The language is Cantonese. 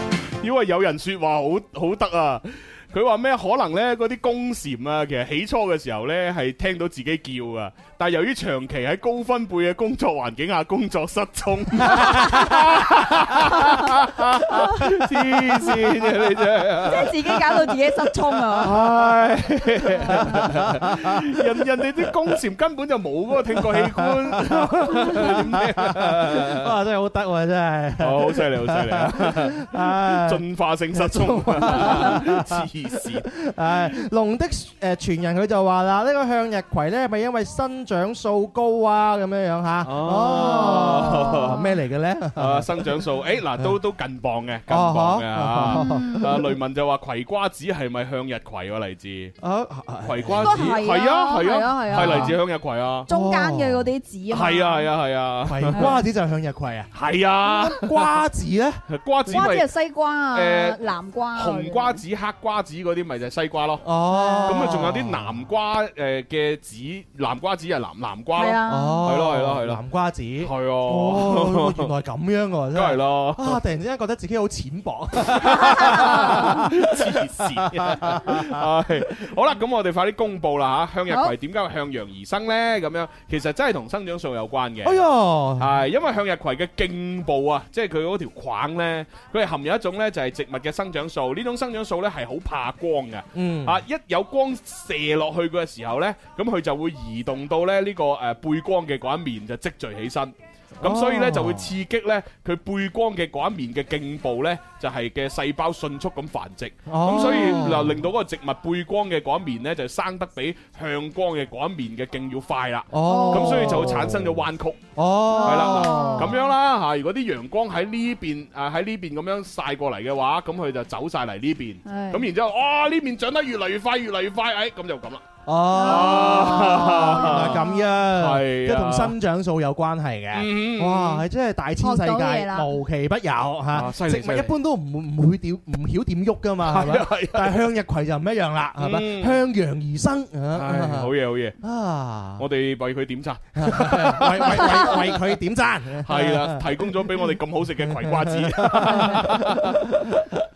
因為有人説話好好得啊！佢話咩？可能呢嗰啲公蟬啊，其實起初嘅時候呢係聽到自己叫啊，但係由於長期喺高分貝嘅工作環境下工作失聰，黐線嘅你真係啊 即係自己搞到自己失聰哦啊！唉，人人哋啲弓蟬根本就冇嗰個聽覺器 官，點咩啊哇真係好得喎 真係。哦好犀利，好犀利啊！唉進化性失聰， 黐線。誒龍的誒傳人佢就話啦，呢個向日葵咧係咪因為生長素高啊咁樣樣嚇？哦哦，咩嚟嘅咧？ 啊，生長素，誒嗱，都都近磅哦嘅，近磅嘅啊！啊，雷文就話葵瓜子係咪向日葵喎？嚟自啊，葵瓜子應該係啊係啊係係啊係啊，啊係嚟自向日葵啊！中間嘅嗰啲紙啊嘛，係啊係啊係啊葵瓜子就係向日葵啊，係啊！瓜子咧瓜子瓜子係咪西瓜啊誒，南瓜啊，紅瓜子、黑瓜子嗰啲咪就係西瓜咯。哦，咁啊，仲有啲南瓜誒嘅子，南瓜子係南南瓜係咯，啊，哦，係咯係咯係咯南瓜子，哦係，原來咁樣嘅喎，啊，真梗係係。咯，啊！突然之間覺得自己好淺 薄，黐線，係好啦，咁我哋快啲公佈啦嚇，向日葵點解會向陽而生咧？咁樣其實真係同生長素有關哎嘅。呦，係，因為向日葵嘅莖部啊，即係佢嗰條框咧，佢係含有一種咧就係植物嘅生長素，呢種生長素咧係好怕光嘅。嗯，啊！一有光射落去呃嘅時候呢，咁佢就會移動到咧呢個誒背光嘅嗰一面就積聚起身。咁所以咧哦就會刺激咧佢背光嘅嗰一面嘅脛部咧，就係嘅細胞迅速咁繁殖。哦啊咁所以嗱，令到嗰個植物背光嘅嗰一面咧，就生得比向光嘅嗰一面嘅脛要快啦。哦，咁所以就會產生咗彎曲，哦，係啦，嗱咁樣啦嚇。如果啲陽光喺呢邊啊喺呢邊咁樣曬過嚟嘅話，咁佢就走晒嚟呢邊，係咁然之後，哇呢邊長得越嚟越快，越嚟越快，哎咁就咁啦。哦，原來咁樣，啊係啊即係同生長素有關係嘅。嗯哇！係真係大千世學到嘢界啦無奇不有嚇啊，犀利植犀物利一般都唔唔會點唔曉點喐噶 嘛，係係咪啊？係啊但係向日葵就唔一樣啦，係咪？嗯向陽而生唉好啊嘢好嘢，啊！我哋為佢點讚， 為為為為佢點讚，係 啦，提供咗俾我哋咁好食嘅葵瓜子。